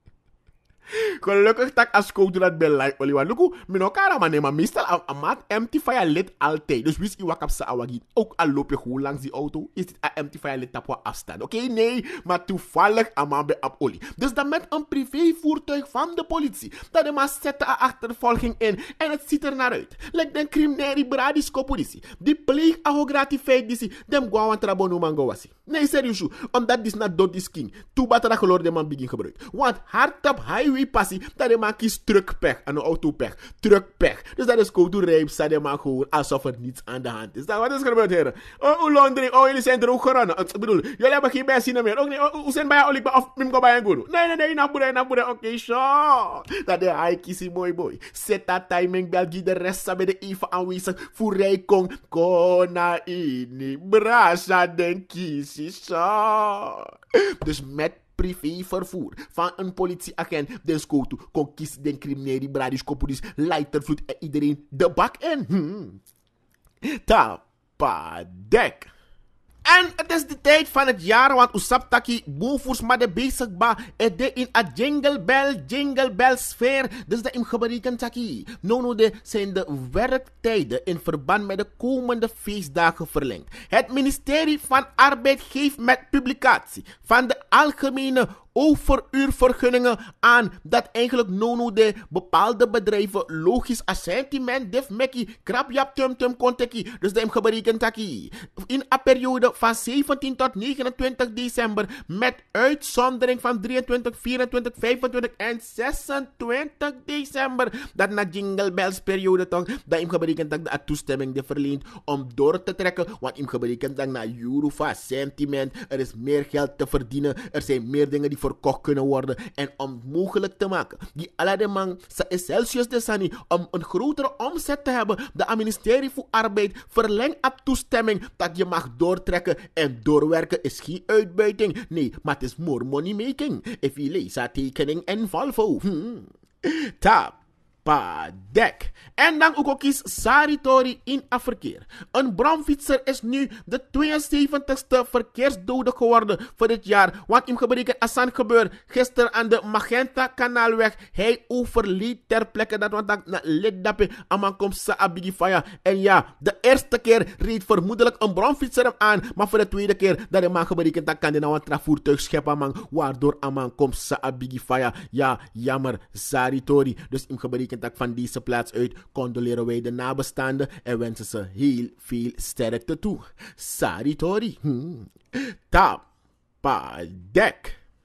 Gelukkig tak as code dat bel like oli wan. Luku, mino kara man maar meestal a maat empty fire lit altijd. Dus wist je wat sa awagi. Ook al loop je gewoon langs die auto, is dit a empty fire lit op afstand. Oké, okay? nee, maar toevallig a man bij op olie. Dus dan met een privévoertuig van de politie, dat de man zette a achtervolging in en het ziet er naar uit. Like den criminele bradisko politie. Die pleeg ahograti feit disi, dem gwawan trabonu mango wasi. Nee, serieus, omdat dit not dot is king. Toe batera gelor de man begin gebruik. Want hard op highway passie, dat man kiest truckpech en een autopech. Truckpech. Dus dat is code staat de man gewoon alsof er niets aan de hand is. Nou, wat is gebeurd, heren? Oh, hoe laundering, oh, jullie zijn er ook geranden. Ik bedoel, jullie hebben geen benzine meer. Ook niet, oh, hoe zijn bij jou, of mim bij een guru? Nee, nee, nee, na boerder, na boerder, oké, sure. Dat de hij kies mooi boy. Zet dat timing, België, de rest bij de even aanwezig. Voor rijkong, kona ini, brasa den kies, Dus met privévervoer van een politieagent den scooter kon kiezen den criminele bradisch koppelus leitervloed en iedereen de bak in. Hmm. Tapadek. En het is de tijd van het jaar, want Usaptaki boevoers maar de bezig ba. Het de in a jingle bell, jingle bell sfeer. Dus de imgebariken taki. Nono de zijn de werktijden in verband met de komende feestdagen verlengd. Het ministerie van Arbeid geeft met publicatie van de algemene overuurvergunningen aan dat eigenlijk nono de bepaalde bedrijven logisch assentiment def meki krapjap tum tum konteki dus de geberekend taki in een periode van 17 tot 29 december met uitzondering van 23, 24, 25 en 26 december dat na jingle bells periode toch dat im geberekend dat de toestemming de verleend om door te trekken want im geberekend dat na euro sentiment er is meer geld te verdienen er zijn meer dingen die verkocht kunnen worden. En om mogelijk te maken, die Alademan is Celsius de Sani, om een grotere omzet te hebben, de ministerie voor Arbeid verlengt op toestemming dat je mag doortrekken en doorwerken is geen uitbuiting. Nee, maar het is more money making. If je leest tekening en Volvo. Hmm. Tap dek. En dan ook ook is Saritori in verkeer. Een bromfietser is nu de 72ste verkeersdode geworden voor dit jaar. Wat in gebreken Assan gebeur gisteren aan de Magenta Kanaalweg. Hij overleed ter plekke dat wat dat na liddappe aman komt sa abigi fire. En ja, de eerste keer reed vermoedelijk een bromfietser hem aan. Maar voor de tweede keer dat de man gebreken dat kan hij nou een voertuig scheppen man. Waardoor aman komt sa abigi fire. Ja, jammer Saritori. Dus in gebreken van deze plaats uit condoleren wij de nabestaanden en wensen ze heel veel sterkte toe. Saritori. Hmm.